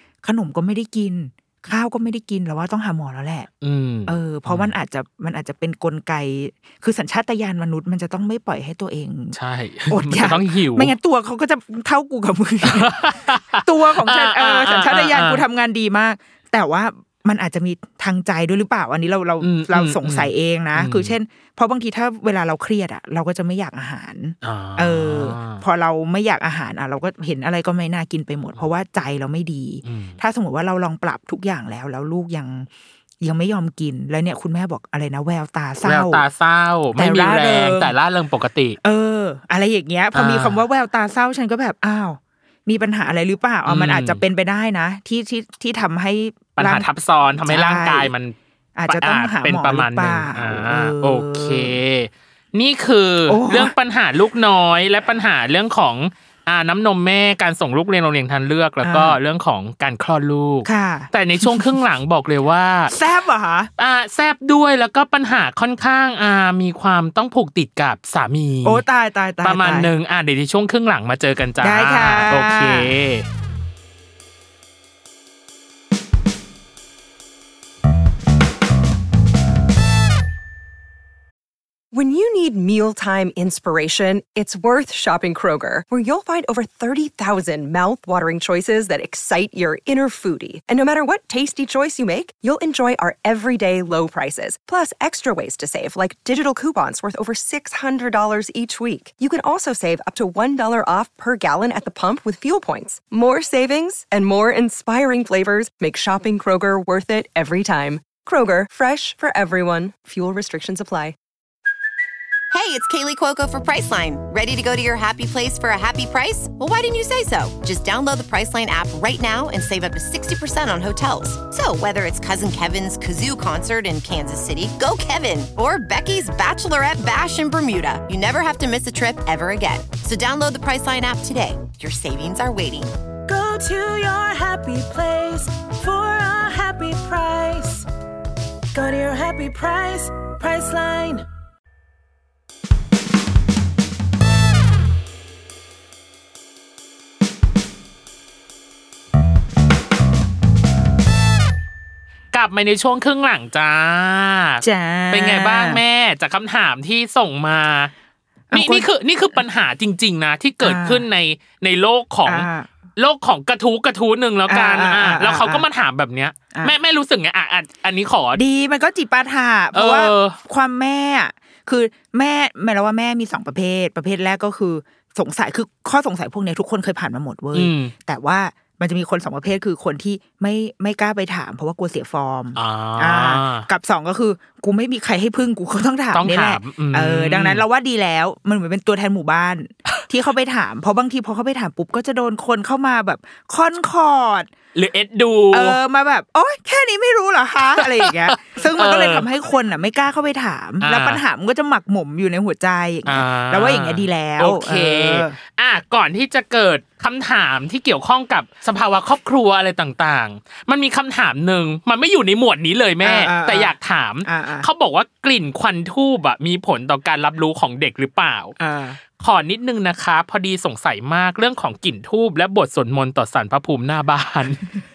ขนมก็ไม่ได้กิน ข้าวก็ไม่ได้กินแล้วว่าต้องหาหมอแล้วแหละ อืม เออเพราะมันอาจจะมันอาจจะเป็นกลไก คือสัญชาตญาณมนุษย์มันจะต้องไม่ปล่อยให้ตัวเอง ใช่ อด มัน อยา จะ ก ต้องหิว ไม่งั้นตัวเขาก็จะเท่ากูกับมึง ตัวของฉันเออสัญชาตญาณกูทำงานดีมาก แต่ว่ามันอาจจะมีทางใจด้วยหรือเปล่า อันนี้เราเรา อืม เรา อืม สงสัยเองนะ อืม คือเช่นเพราะบางทีถ้าเวลาเราเครียดอ่ะ เราก็จะไม่อยากอาหาร อ่า เออ พอเราไม่อยากอาหารอ่ะเราก็เห็นอะไรก็ไม่น่ากินไปหมด เพราะว่าใจเราไม่ดี ม ถ้าสมมติว่าเราลองปรับทุกอย่างแล้ว แล้วลูกยังยังไม่ยอมกินแล้วเนี่ยคุณแม่บอกอะไรนะแววตาเศร้า แววตาเศร้า แต่ ไม่มี ร่า แร เริง งแต่ล่าเริงปกติ เออ อะไรอย่างเงี้ยพอมี อ่า คำว่าแววตาเศร้าฉันก็แบบอ้าว มีปัญหาอะไรหรือเปล่าอ๋อมัน อืม อาจจะเป็นไปได้นะ ที่ที่ที่ทำให้ ปัญหา ร่ง ทับซ้อนทำให้ร่างกายมัน อาจจะต้องหาหมอ เป็นประมาณหนึ่ง หรือเปล่า อ่า เออ โอเค นี่คือ โอ้ เรื่องปัญหาลูกน้อยและปัญหาเรื่องของอ่าน้ำนมแม่การส่งลูกเรียนโรงเรียนทางเลือกแล้วก็เรื่องของการคลอดลูก ค่ะ แต่ในช่วงครึ่งหลังบอกเลยว่า แซบเหรอคะ อ่าแซบด้วยแล้วก็ปัญหาค่อนข้างอ่ามีความต้องผูกติดกับสามี โอ้ตายตายตาย ประมาณ ตย หนึ่งอ่ะเดี๋ยวในช่วงครึ่งหลังมาเจอกันจ้า ได้ค่ะ โอเค When you need mealtime inspiration, it's worth shopping Kroger, where you'll find over 30,000 mouthwatering choices that excite your inner foodie. And no matter what tasty choice you make, you'll enjoy our everyday low prices, plus extra ways to save, like digital coupons worth over $600 each week. You can also save up to $1 off per gallon at the pump with fuel points. More savings and more inspiring flavors make shopping Kroger worth it every time. Kroger, fresh for everyone. Fuel restrictions apply. Hey, it's Kaylee Cuoco for Priceline. Ready to go to your happy place for a happy price? Well, why didn't you say so? Just download the Priceline app right now and save up to 60% on hotels. So, whether it's Cousin Kevin's Kazoo concert in Kansas City, go Kevin, or Becky's Bachelorette Bash in Bermuda, you never have to miss a trip ever again. So, download the Priceline app today. Your savings are waiting. Go to your happy place for a happy price. Go to your happy price, Priceline. กลับมาในช่วงครึ่งหลังจ้า จ้า เป็นไงบ้างแม่จากคำถามที่ส่งมา นี่ เอาก็ นี่คือนี่คือปัญหาจริง ๆ นะ ที่เกิด อ่า ขึ้นในในโลกของ อ่า โลกของกระทู้กระทู้หนึ่งแล้วกัน อ่า อ่า อ่าอ่า แล้วเขาก็มาถามแบบเนี้ย อ่า แม่แม่รู้สึกไงอ่ะอ่ะอันนี้ขอ ดีมันก็จิปาถะเพราะว่า เออ ความแม่อะคือแม่แม่เราว่าแม่มีสองประเภท ประเภทแรกก็คือสงสัยคือข้อสงสัยพวกเนี้ยทุกคนเคยผ่านมาหมดเว้ย อืม แต่ว่า มันจะมีคนสองประเภทคือคนที่ไม่ไม่กล้าไปถาม เพราะว่ากลัวเสียฟอร์ม อ่า อ่ากับสองก็คือกูไม่มีใครให้พึ่งกูก็ต้องถาม ต้อง นี่แห ถา ละ มอืม เออดังนั้นเราว่าดีแล้วมันเหมือนเป็นตัวแทนหมู่บ้าน ที่เขาไปถามเพราะบางทีพอเขาไปถามปุ๊บก็จะโดนคนเข้ามาแบบคอนคอร์ด หรือเอ็ดดู เออมาแบบโอ๊ยแค่นี้ไม่รู้เหรอคะ อะไรอย่างเงี้ยซึ่งมันก็เลยทำให้คนอ่ะไม่กล้าเข้าไปถาม อ่า แล้วปัญหามันก็จะหมักหมมอยู่ในหัวใจอย่าง อ่ เงี้ยเราว่าอย่างเงี้ยดีแล้ว โอเค เออ อ่ะก่อนที่จะเกิดคำถามที่เกี่ยวข้องกับสภาวะครอบครัวอะไรต่างๆ มันมีคำถามหนึ่งมันไม่อยู่ในหมวดนี้เลยแม่ อ่าๆๆ แต่อยากถาม อ่าๆ เขาบอกว่ากลิ่นควันทูบอะมีผลต่อการรับรู้ของเด็กหรือเปล่า อ่า ขอนิดนึงนะคะ พอดีสงสัยมากเรื่องของกลิ่นทูบและบทสวดมนต์ต่อสารพระภูมิหน้าบ้าน